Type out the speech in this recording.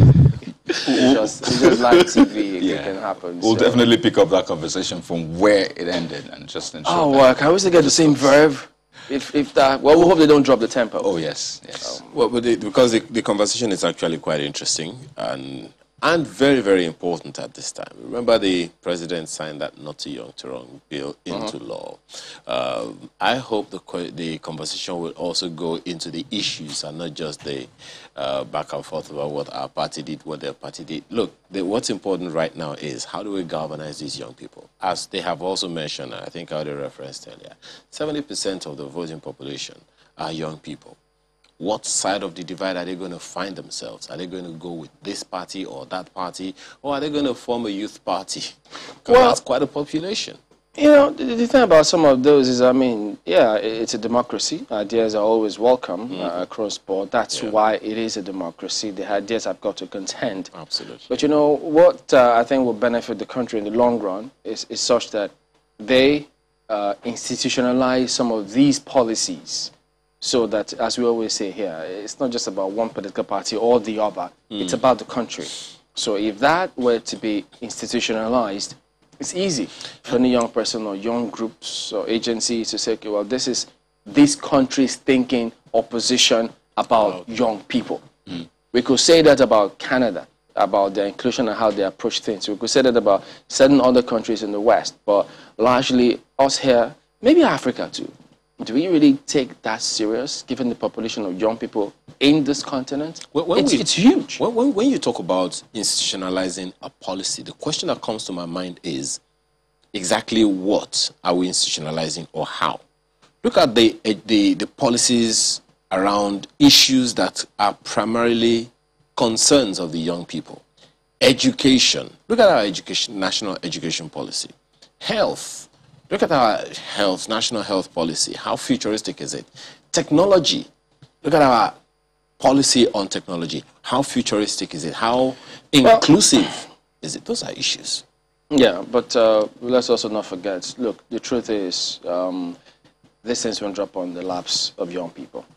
it's just, it's just live TV. It can happen. We'll so. definitely pick up that conversation from where it ended and just ensure. Oh, that- well, can we still get the same verve? If, if that, well, we hope they don't drop the tempo. Oh, yes, yes. Well, but the, because the, the conversation is actually quite interesting and and very very important at this time. Remember, the president signed that "Not Too Young to Run" bill into law. Um, I hope the the conversation will also go into the issues and not just the uh, back and forth about what our party did, what their party did. Look, the, what's important right now is how do we galvanize these young people? As they have also mentioned, I think I already referenced earlier, seventy percent of the voting population are young people what side of the divide are they going to find themselves? Are they going to go with this party or that party? Or are they going to form a youth party? Well- that's quite a population. You know, the, the thing about some of those is, I mean, yeah, it's a democracy. Ideas are always welcome uh, across board. That's why it is a democracy. The ideas have got to contend. Absolutely. But you know, what uh, I think will benefit the country in the long run is, is such that they uh, institutionalize some of these policies so that, as we always say here, it's not just about one political party or the other, hmm. it's about the country. So if that were to be institutionalized, it's easy for any young person or young groups or agencies to say, okay, well, this is this country's thinking opposition about young people. Hmm. We could say that about Canada, about their inclusion and how they approach things. We could say that about certain other countries in the West, but largely us here, maybe Africa too. Do we really take that serious, given the population of young people in this continent? When, when it's, we- it's huge. When, when, when you talk about institutionalizing a policy, the question that comes to my mind is exactly what are we institutionalizing or how? Look at the, eh, the, the policies around issues that are primarily concerns of the young people. Education. Look at our education, national education policy. Health. Look at our health, national health policy. How futuristic is it? Technology. Look at our policy on technology. How futuristic is it? How inclusive is it? Those are issues. Yeah, but uh, let's also not forget. Look, the truth is, um, these things won't drop on the laps of young people.